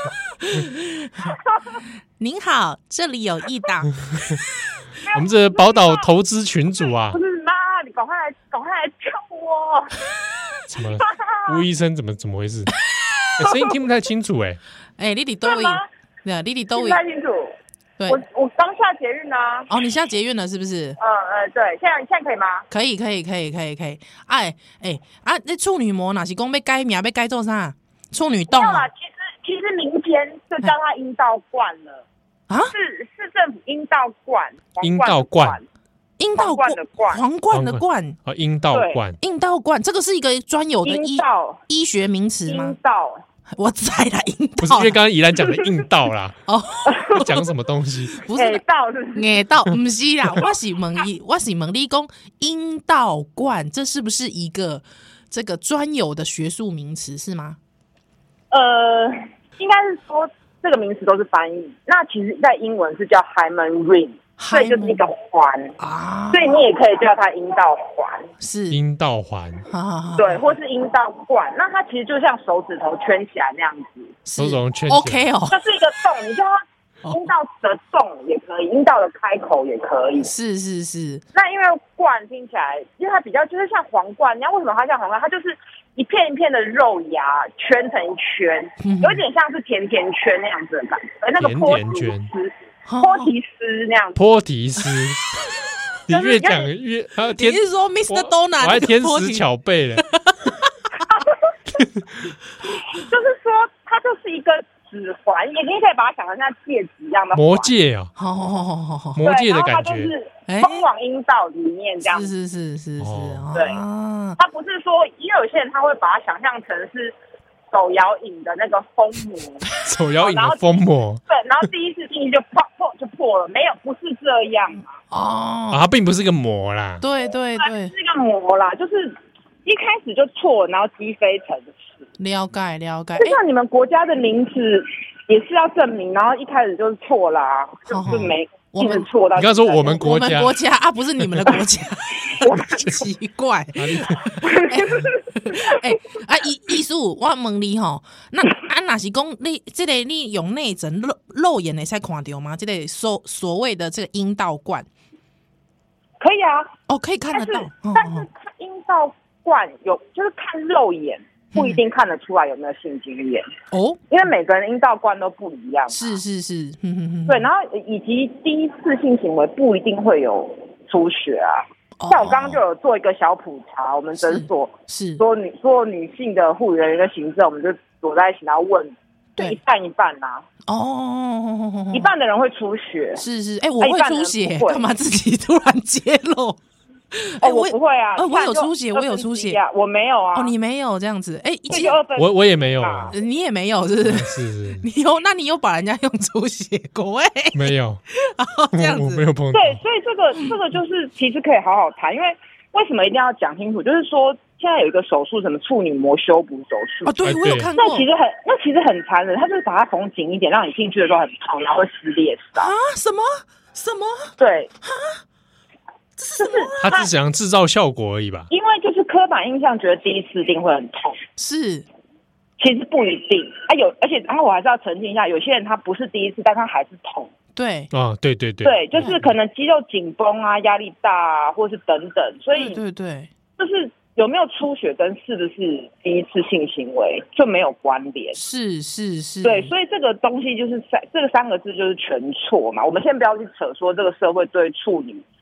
您好，这里有一 档，我们这宝岛投资群主啊不，是妈，你赶快来，赶快来救我！怎么了？吴医生怎么怎么回事？哎声音听不太清楚哎，哎，你伫多位干嘛？对，你伫多不位？太清楚，对，我我刚下捷运啊，哦，你现在捷运了是不是？嗯呃，对，现在现在可以吗？可以，可以，可以，可以，可以。哎哎啊，那处女膜哪是讲要改名，要改做啥？处女洞没有啊啦，其实其实民间就叫它阴道冠了，啊市市政府阴道冠，皇冠的阴道冠阴道皇冠的冠皇冠的皇冠，啊，阴道冠，阴道冠，这个是一个专有的阴医道医学名词阴吗？道，我在啦，阴不是道因为刚刚怡兰讲的硬道啦，哦，讲什么东西？不哎是 道是不是？眼道，不是啦，我是问伊，我是问你讲阴道冠，这是不是一个这个专有的学术名词是吗？呃，应该是说这个名词都是翻译。那其实，在英文是叫 hymen ring，所以就是一个环，啊，所以你也可以叫它阴道环，是，阴道环，好好好，对，或是阴道冠。那它其实就像手指头圈起来那样子，是手肘圈起来 OK 哦，这是一个洞，你叫它阴道的洞也可以，阴道的开口也可以。是是是，那因为冠听起来，因为它比较就是像皇冠，你知道为什么它像皇冠？它就是一片一片的肉芽圈成一圈，嗯有点像是甜甜圈那样子的感觉，那个甜波甜提圈哦斯，好波提斯那样子。波提斯，你越讲越还有你天，是说 Mr. 我 Donut 我还那个天波提使巧贝了，就是说它就是一个指环，也你可以把它想成像戒指一样的魔环，戒 啊，好好好好好，魔戒对，的然后它感就觉，是哎通往阴道里面这样是子。是是是是哦对啊，它不是说，也有些人他会把它想象成是手摇饮的那个封膜。手摇饮然的后疯魔对，然后第一次进去就破破就破了，没有，不是这样嘛，哦，啊，它并不是个魔啦，对对对，是个魔啦，就是一开始就错，然后击飞城市。了解了解，就哎，像你们国家的名字也是要证明，然后一开始就是错啦，就好好是没我一们直错到你现在。刚说我们我国们家国家啊，不是你们的国 家，奇怪，哪 里哎啊，医医术，我问你吼，那啊那是讲你这个你用内诊肉肉眼会使看到吗？这个所所谓的这个阴道冠，可以啊，哦，可以看但得是到，哦但是哦，它阴道惯有，就是看肉眼嗯不一定看得出来有没有性经验，哦，因为每个人阴道观都不一样。是是是，嗯哼哼，对，然后以及第一次性行为不一定会有出血啊。哦像我刚刚就有做一个小普查，我们诊所是所有女所有女性的护理人员跟行政，我们就躲在一起，然后问，就对一半一半啊，哦，一半的人会出血，是是，哎，我哎一会半出人血，不会干嘛自己突然揭露？哦，哎我也不会啊，呃你我看有就出血二我有分之出血一啊，我没有啊，哦，你没有这样子，哎，这其实就二分，我我也没有，啊呃你也没有，是不 是？是是你有，那你有把人家用出血过？哎， 没有，哦这样我没子，有碰到，对，所以 这个这个就是其实可以好好谈，因为为什么一定要讲清楚？就是说现在有一个手术，什么处女膜修补手术哦，，对哎我有对看过那其实很那其实很残忍，它就是把它缝紧一点，让你进去的时候很痛，然后会撕裂伤啊。，什么什么，对，他只想制造效果而已吧？因为就是刻板印象觉得第一次一定会很痛。是其实不一定啊，有而且然后我还是要澄清一下，有些人他不是第一次，但他还是痛，对嗯啊，对对对，对，就是可能肌肉紧绷啊、压力大啊，或是等等，所以嗯对对对，就是有没有出血跟是不是第一次性行为就没有关联。是是是，对，所以这个东西就是三这个三个字就是全错嘛。我们先不要去扯说这个社会对处女